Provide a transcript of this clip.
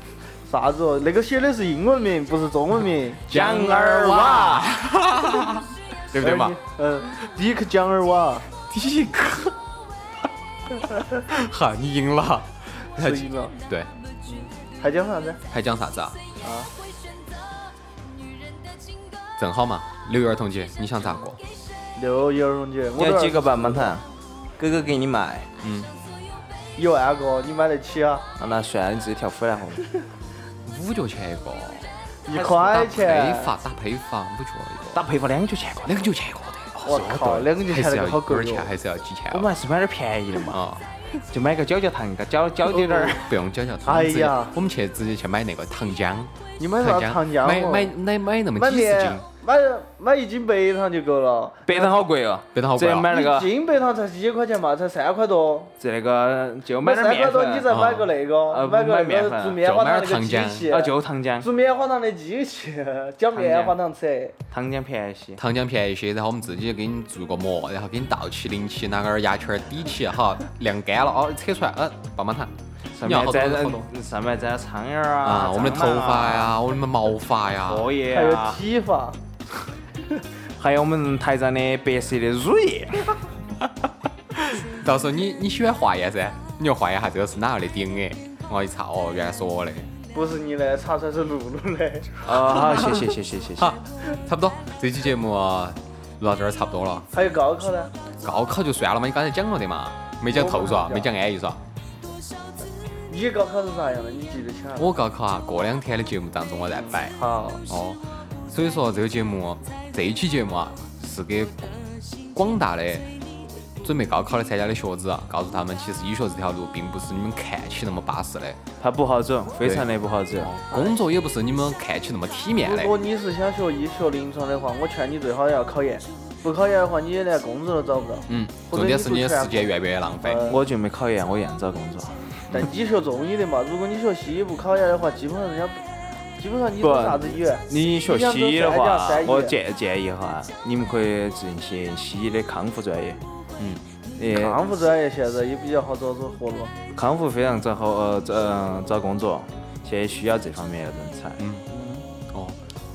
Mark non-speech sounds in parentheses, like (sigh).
啥子？哦？那个写的是英文名，不是中文名。 (laughs) 江二娃，对不对 (laughs) 嘛？嗯，迪克江二娃，第一个，哈，你赢了，是一个，对，还讲啥子？还讲啥子啊？啊，正好嘛，六一儿童节，你想咋过？六一儿童节，你我要都几个棒棒糖，哥哥给你买，嗯，一万个，你买得起啊？啊那算了，你自己跳虎来红。五角钱一个，一块钱打配。发打配发五角一个，打配方两角钱一个，两角钱一个的。我靠两角钱还是那要个好啊一贵哦点钱，还是要几千我哦。们还是买点便宜的嘛，啊，就买个角角糖，给搅搅点点儿。不用讲讲，哎直接呀我们去直接去买那个糖浆，你买啥糖浆买哦买买买那么买啊几十面斤，买买一斤白糖就够了，白糖好贵哦，白糖好贵啊这买那个一斤白糖才几块钱嘛，才三块多。这那个就买点三块面多，你粉，再买个那哦个，呃啊买不个买那面个粉做棉花糖那就买点个机糖浆器，啊就糖浆，做棉花糖的机器， (laughs) 搅棉花糖扯。糖浆便宜些。糖浆便宜些，然后我们自己给你做个膜，然后给你倒起、淋起，拿根牙签儿抵起，好晾干了，哦，扯出来，嗯，棒棒糖。上你要面好多好多沾上面沾苍蝇儿啊，我们的头发啊呀，我们的毛发呀蟑螂啊、，荷叶还有啊，体罚，还有我们台长的白色的乳 (laughs) 液。到时候你你喜欢化验噻，你就化验下这个是哪个的 DNA。我一查，哦，原来是我的。不是你的，查出来是露露的。 (laughs) 哦，好，谢谢谢谢谢谢好。，啊差不多，这期节目啊录到这儿差不多了。还有高考呢，高考就算了嘛，你刚才讲了的嘛，没讲透是吧？没讲安逸是吧？你高考是啥样的？你记得起来吗？我高考啊，过两天的节目当中我再摆。好，哦，所以说这个节目，啊这一期节目啊，是给广大的准备高考的参加的学子啊，告诉他们，其实医学这条路并不是你们看起那么巴适的，哦它不好走，非常的不好走。工作也不是你们看起那么体面的如。果你是想学医学临床的话，我劝你最好要考研。不考研的话，你连工作都找不到。嗯，重点是你的时间越来越浪费。呃我就没考研，我一样找工作。但你学中医的嘛，如果你学西医不考研的话，基本上人家不基本上你走啥子医院，你学西医的你想话走三甲三，甲我建建议哈，你们可以进行西医的康复专业。嗯，呃，康复专业现在也比较好找找活路。康复非常找好呃找嗯找工作，现在需要这方面的人才。哦，